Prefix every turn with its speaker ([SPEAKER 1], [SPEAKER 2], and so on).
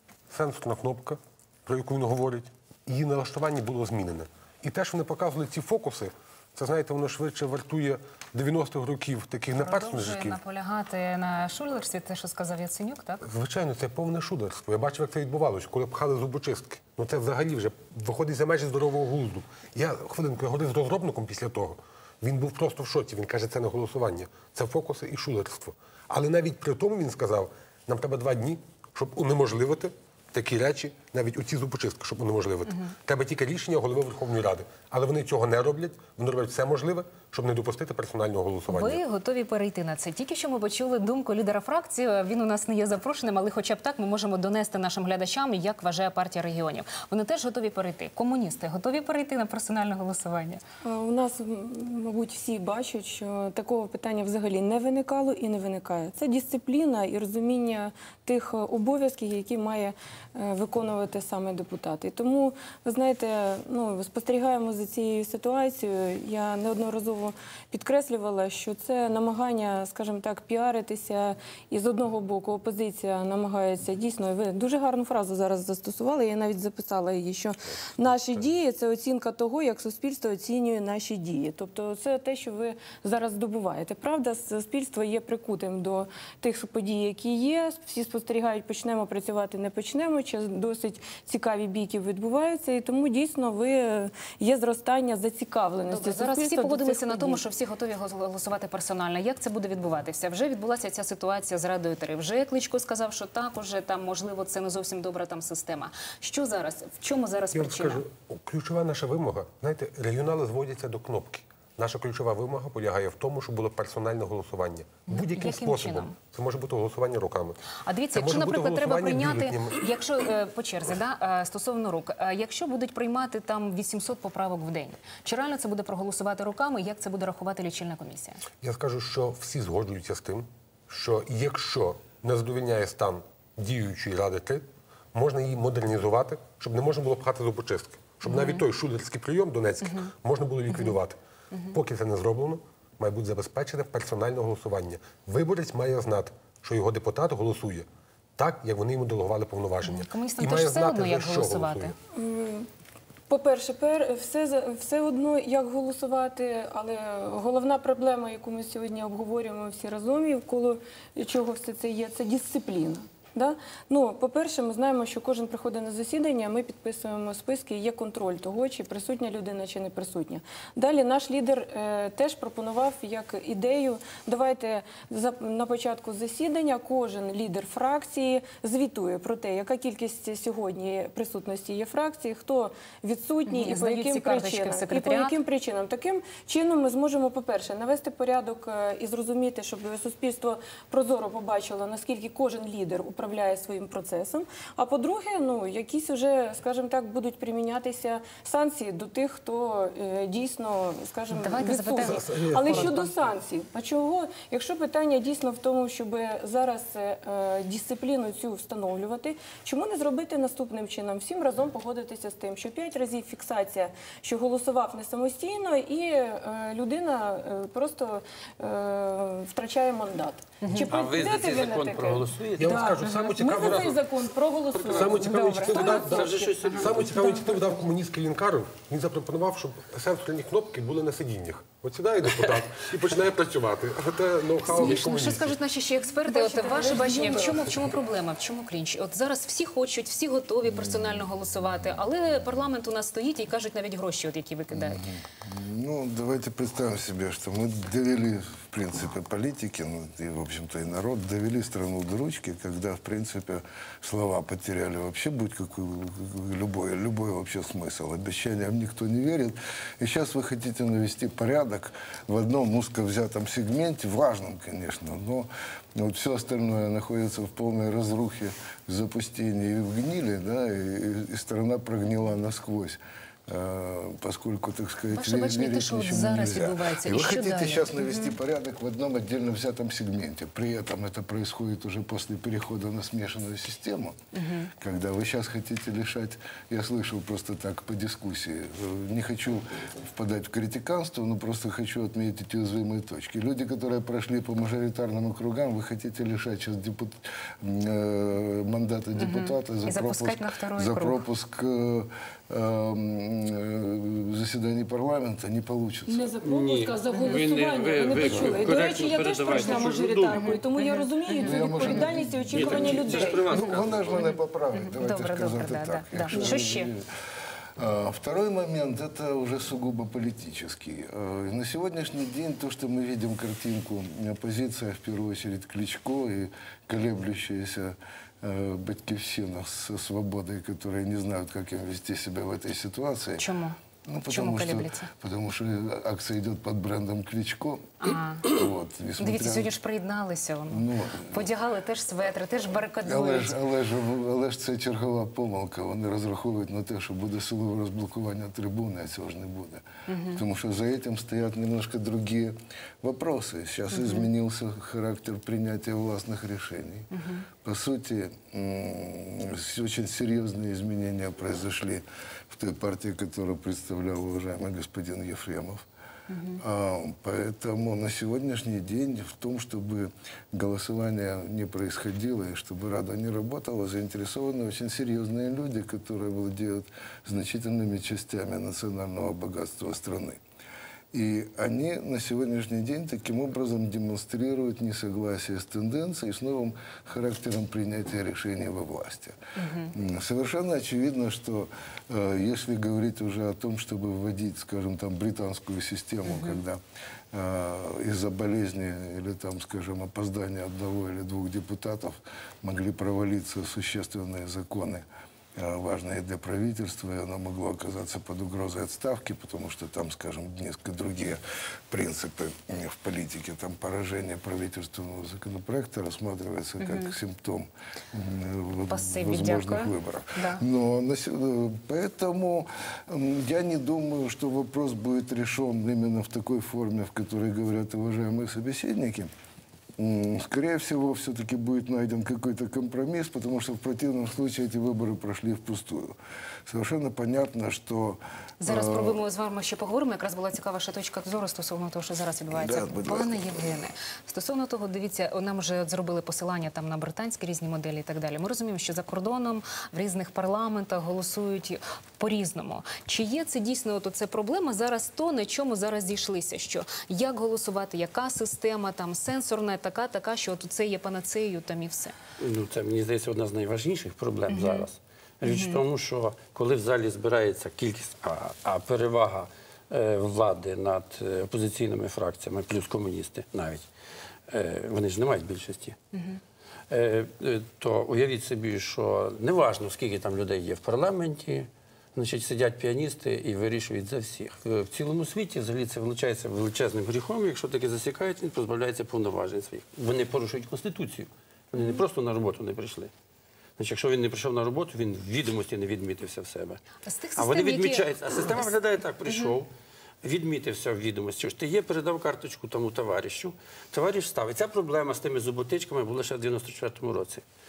[SPEAKER 1] сенсорна кнопка, про яку він говорить, її налаштування було змінене. І те, що вони показували ці фокуси, це знаєте, воно швидше вартує 90-х років таких
[SPEAKER 2] Продовжує
[SPEAKER 1] наперсничків.
[SPEAKER 2] наполягати на шулерстві, те, що сказав Яценюк, так?
[SPEAKER 1] Звичайно, це повне шулерство. Я бачив, як це відбувалося, коли пхали зубочистки. Ну це взагалі вже виходить за межі здорового глузду. Я хвилинку я говорив з розробником після того. Він був просто в шоці. Він каже, це не голосування, це фокуси і шулерство. Але навіть при тому він сказав, нам треба два дні, щоб унеможливити такі речі, навіть оці зубочистки, щоб унеможливити. Треба тільки рішення голови Верховної Ради. Але вони цього не роблять. Вони роблять все можливе, щоб не допустити персонального голосування.
[SPEAKER 2] Ви готові перейти на це. Тільки що ми почули думку лідера фракції. Він у нас не є запрошеним, але хоча б так ми можемо донести нашим глядачам, як вважає партія регіонів. Вони теж готові перейти. Комуністи готові перейти на персональне голосування.
[SPEAKER 3] У нас, мабуть, всі бачать, що такого питання взагалі не виникало і не виникає. Це дисципліна і розуміння тих е, обов'язків, які має е, виконувати саме депутат. І тому, ви знаєте, ну, спостерігаємо за цією ситуацією. Я неодноразово підкреслювала, що це намагання, скажімо так, піаритися. І з одного боку опозиція намагається дійсно, ви дуже гарну фразу зараз застосували. Я навіть записала її, що наші дії це оцінка того, як суспільство оцінює наші дії. Тобто, це те, що ви зараз здобуваєте. Правда, суспільство є прикутим до тих подій, які є. Всі спостерігають, почнемо працювати, не почнемо. Чи досить цікаві бійки відбуваються, і тому дійсно ви є зростання зацікавленості.
[SPEAKER 2] Добре, зараз всі погодилися на тому, що всі готові голосувати персонально. Як це буде відбуватися? Вже відбулася ця ситуація з Радою 3. Вже Кличко сказав, що так, уже там можливо це не зовсім добра там система. Що зараз? В чому зараз
[SPEAKER 1] Я вам
[SPEAKER 2] причина?
[SPEAKER 1] скажу, ключова наша вимога, знаєте, регіонали зводяться до кнопки. Наша ключова вимога полягає в тому, щоб було персональне голосування. Будь-яким
[SPEAKER 2] яким
[SPEAKER 1] способом.
[SPEAKER 2] чином?
[SPEAKER 1] Це може бути голосування руками.
[SPEAKER 2] А дивіться,
[SPEAKER 1] Це
[SPEAKER 2] якщо, наприклад, треба прийняти,
[SPEAKER 1] бюлетнями.
[SPEAKER 2] якщо е, по черзі, да, е, стосовно рук, е, якщо будуть приймати там 800 поправок в день, чи реально це буде проголосувати руками? Як це буде рахувати лічильна комісія?
[SPEAKER 1] Я скажу, що всі згоджуються з тим, що якщо не задовільняє стан діючої ради 3, можна її модернізувати, щоб не можна було пхати зубочистки. Щоб навіть той шулерський прийом донецький можна було ліквідувати. Поки це не зроблено, має бути забезпечене персональне голосування. Виборець має знати, що його депутат голосує так, як вони йому делегували повноваження.
[SPEAKER 2] Комуністам
[SPEAKER 1] І
[SPEAKER 2] теж
[SPEAKER 1] має
[SPEAKER 2] все
[SPEAKER 1] знати,
[SPEAKER 2] одно,
[SPEAKER 1] за
[SPEAKER 2] як
[SPEAKER 1] що
[SPEAKER 2] голосувати.
[SPEAKER 1] голосує.
[SPEAKER 3] По-перше, пер, все, за- все одно, як голосувати, але головна проблема, яку ми сьогодні обговорюємо всі разом, і вколо чого все це є, це дисципліна. Да? Ну, по-перше, ми знаємо, що кожен приходить на засідання, ми підписуємо списки, є контроль того, чи присутня людина, чи не присутня. Далі наш лідер е, теж пропонував як ідею, давайте за, на початку засідання кожен лідер фракції звітує про те, яка кількість сьогодні присутності є фракції, хто відсутній
[SPEAKER 2] Мгм.
[SPEAKER 3] і по яким причинам. І по яким причинам. Таким чином ми зможемо, по-перше, навести порядок е, і зрозуміти, щоб суспільство прозоро побачило, наскільки кожен лідер управляє своїм процесом. А по-друге, ну якісь уже, скажімо так, будуть примінятися санкції до тих, хто е, дійсно, скажімо,
[SPEAKER 2] Давайте
[SPEAKER 3] відсутній. Але щодо санкцій, а чого, якщо питання дійсно в тому, щоб зараз е, е, дисципліну цю встановлювати, чому не зробити наступним чином? Всім разом погодитися з тим, що п'ять разів фіксація, що голосував не самостійно, і е, людина е, просто е, втрачає мандат. Чи
[SPEAKER 4] А ви за цей закон проголосуєте?
[SPEAKER 1] Я вам скажу, Саме
[SPEAKER 3] Ми за цей закон проголосуємо.
[SPEAKER 1] Саме цікаву ініціативу
[SPEAKER 2] Добре.
[SPEAKER 1] дав, дав, саме цікаву ініціативу дав комуністський Лінкаров. Він запропонував, щоб сенсорні кнопки були на сидіннях. От сідає депутат і починає працювати. Це ноу-хау
[SPEAKER 2] Смішно. Що скажуть наші ще експерти? От ваше бачення, в чому, в чому проблема? В чому крінж? От зараз всі хочуть, всі готові персонально голосувати, але парламент у нас стоїть і кажуть навіть гроші, от які викидають.
[SPEAKER 4] Ну, давайте представим себе, что мы довели, принципе, политики, ну, и, в общем-то, и народ, довели страну до ручки, когда, в принципе, слова потеряли вообще будь какой, любой, любой вообще смысл. Обещаниям никто не верит. И сейчас вы хотите навести порядок в одном узко взятом сегменте, важном, конечно, но вот все остальное находится в полной разрухе, запустении и в гниле, да, и, и страна прогнила насквозь. Э, поскольку, так сказать,
[SPEAKER 2] Ваши бачні
[SPEAKER 4] тишок
[SPEAKER 2] зараз
[SPEAKER 4] нельзя.
[SPEAKER 2] відбувається.
[SPEAKER 4] И вы хотите
[SPEAKER 2] далі?
[SPEAKER 4] сейчас навести mm порядок в одном отдельно взятом сегменте. При этом это происходит уже после перехода на смешанную систему, mm когда вы сейчас хотите лишать, я слышал просто так по дискуссии, э, не хочу впадать в критиканство, но просто хочу отметить эти уязвимые точки. Люди, которые прошли по мажоритарным кругам, вы хотите лишать сейчас депут... э, мандата депутата
[SPEAKER 2] mm за,
[SPEAKER 4] пропуск,
[SPEAKER 2] за пропуск,
[SPEAKER 4] за пропуск Ем, е, засіданні парламенту не вийде.
[SPEAKER 3] Не за пропуск, а за голосування. Не почули. До речі, я теж пройшла мажоритарку, тому я ну, розумію цю відповідальність і очікування людей.
[SPEAKER 4] Ну, вона ж мене поправить, давайте сказати так.
[SPEAKER 2] Що ще?
[SPEAKER 4] Е, второй момент – это уже сугубо политический. Е, на сегодняшний день то, что мы видим картинку, э, оппозиция, в первую очередь Кличко и колеблющаяся э, батькивщинах со свободой, не знают, как им вести себя в этой ситуации.
[SPEAKER 2] Почему?
[SPEAKER 4] Ну, потому Чему
[SPEAKER 2] колеблется?
[SPEAKER 4] Что, що акція йде під брендом Кличко.
[SPEAKER 2] А.
[SPEAKER 4] Вот, несмотря...
[SPEAKER 2] Дивіться, сьогодні ж приєдналися.
[SPEAKER 4] Ну,
[SPEAKER 2] Подягали теж светри, теж барикадують.
[SPEAKER 4] Але ж, але, ж, але ж це чергова помилка. Вони розраховують на те, що буде силове розблокування трибуни, а цього ж не буде. Угу. Тому що за цим стоять немножко інші питання. Зараз угу. змінився характер прийняття власних рішень. Угу. По сути, очень серьезные изменения произошли в той партии, которую представлял уважаемый господин Ефремов. А, Поэтому на сегодняшний день в том, чтобы голосование не происходило и чтобы Рада не работала, заинтересованы очень серьезные люди, которые владеют значительными частями национального богатства страны. И они на сегодняшний день таким образом демонстрируют несогласие с тенденцией, с новым характером принятия решений во власти. М, Совершенно очевидно, что э, если говорить уже о том, чтобы вводить, скажем, там британскую систему, когда э, из-за болезни или там, скажем, опоздания одного или двух депутатов могли провалиться существенные законы, э, важное для правительства, и оно могло оказаться под угрозой отставки, потому что там, скажем, несколько другие принципы э, в политике. Там поражение правительственного законопроекта рассматривается как симптом э,
[SPEAKER 2] Спасибо,
[SPEAKER 4] возможных
[SPEAKER 2] дякую.
[SPEAKER 4] выборов.
[SPEAKER 2] Да.
[SPEAKER 4] Но э, поэтому я не думаю, что вопрос будет решен именно в такой форме, в которой говорят уважаемые собеседники. скорее всего, все-таки будет найден какой-то компромисс, потому что в противном случае эти выборы прошли впустую. Совершенно понятно, что...
[SPEAKER 2] Зараз
[SPEAKER 4] про
[SPEAKER 2] вимови з вами ще поговоримо. Якраз була цікава ще точка зору стосовно того, що зараз відбувається.
[SPEAKER 4] Да,
[SPEAKER 2] Пане Євгене, стосовно того, дивіться, нам вже зробили посилання там на британські різні моделі і так далі. Ми розуміємо, що за кордоном в різних парламентах голосують по-різному. Чи є це дійсно от це проблема зараз то, на чому зараз зійшлися? Що як голосувати, яка система, там сенсорна так така, така, що от це є панацею там і все.
[SPEAKER 5] Ну, це мені здається одна з найважніших проблем зараз. Річ в тому, що коли в залі збирається кількість, а, а перевага е, влади над е, опозиційними фракціями, плюс комуністи навіть, е, вони ж не мають більшості. То уявіть собі, що неважно, скільки там людей є в парламенті, значить, сидять піаністи і вирішують за всіх. В, цілому світі взагалі це вилучається величезним гріхом. Якщо таке засікають, він позбавляється повноважень своїх. Вони порушують конституцію. Вони не просто на роботу не прийшли. Значить, якщо він не прийшов на роботу, він в відомості не відмітився в себе.
[SPEAKER 2] А з тих
[SPEAKER 5] а вони
[SPEAKER 2] які-
[SPEAKER 5] відмічаються. А система виглядає так: прийшов. відмітився в відомості, що ти є, передав карточку тому товаришу, товариш став. І ця проблема з тими зуботичками була ще в 94-му році.